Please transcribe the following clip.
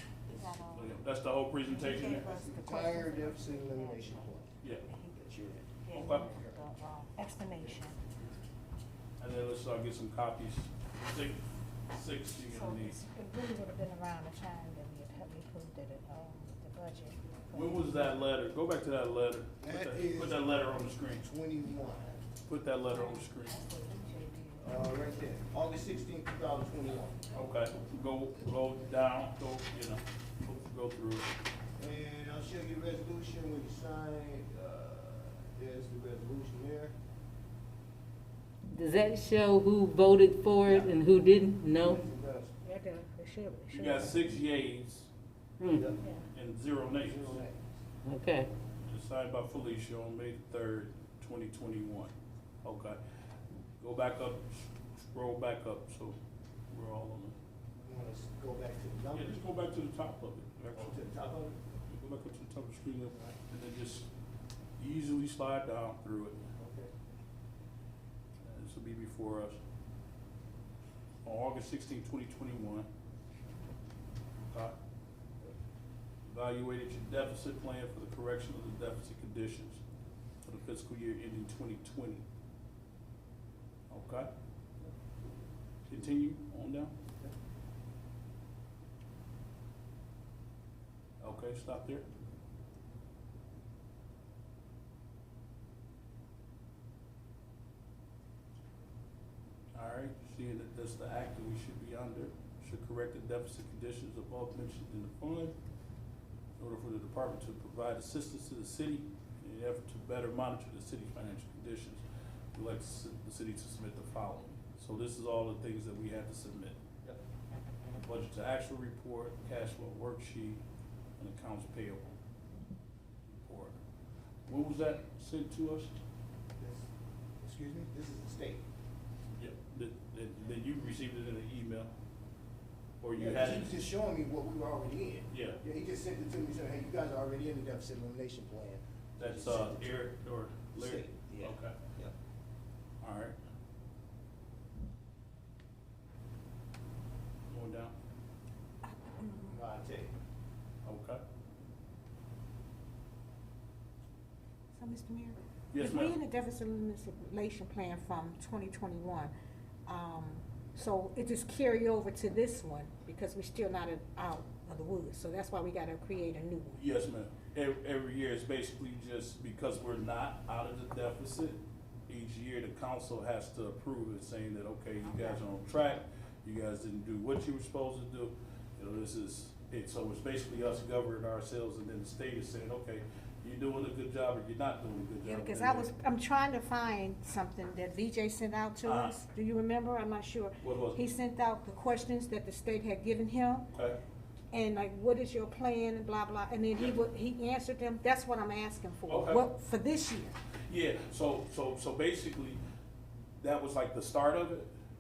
we got a. That's the whole he presentation gave there? us the Entire questions. deficit elimination plan Yeah, that you're in. Yeah, Okay. the, um, explanation. and then let's, uh, get some copies, six, six you're So gonna need. it's- it really would have been around the time that we had helped approve the, um, the budget. When was that letter? Go back to that letter. Put That that, is- put that letter on the screen. Twenty-one. Put that letter on the screen. That's what EJ did. Uh, right there, August sixteenth, two thousand twenty-one. Okay, go, go down, go, you know, go through it. And I'll show you the resolution when you sign it, uh, there's the resolution there. Does that show who voted for it and who didn't? Yeah, No? the- it should, it should. You got six yays Hmm, Yeah. and zero nays. Zero names. okay. It's signed by Felicia on May the third, twenty twenty-one. Okay, go back up, s- scroll back up, so we're all on it. You wanna s- go back to the Yeah, numbers? just go back to the top of it, Go to actually. the top of it? Go back up to the top of the screen, there, and then just easily slide down through it. Okay. This will be before us on August 16, 2021. Uh, Evaluated your deficit plan for the correction of the deficit conditions for the fiscal year ending 2020. Okay? Continue on down. Okay, stop there. All right, seeing that that's the act that we should be under, should correct the deficit conditions above mentioned in the fund in order for the department to provide assistance to the city in an effort to better monitor the city's financial conditions. We'd like to s- the city to submit the following. So this is all the things that we have to submit. Yep. Budget to actual report, cash flow worksheet, and accounts payable report. When was that sent to us? This- Excuse me, this is the state. Yep. That, that, that you received it in an email? Or you Yeah, had He was it? just showing me what we were already in. Yeah. Yeah, he just sent it to me, saying, hey, you guys are already in the deficit elimination plan. That's, He uh, sent it to me. Eric or Larry? State, yeah. Okay, Yep. all right. Going down, No, I tell you. okay. So, Mr. Mayor? Yes, If we ma'am. in the deficit elimination plan from twenty twenty-one, um, so it just carry over to this one, because we are still not in- out of the woods, so that's why we gotta create a new one. Yes, ma'am. Every, every year is basically just because we're not out of the deficit, each year the council has to approve it, saying that, okay, you guys are on track, you guys didn't do what you were supposed to do. You know, this is, it, so it's basically us governing ourselves, and then the state is saying, okay, you're doing a good job, or you're not doing a good job. Yeah, because And I then- was, I'm trying to find something that VJ sent out to Uh-huh. us, do you remember? I'm not sure. What was it? He sent out the questions that the state had given him, Okay, and like, what is your plan, and blah, blah, and then he Yeah. would, he answered them, that's what I'm asking for, Okay. what, for this year. yeah, so, so, so basically, that was like the start of it,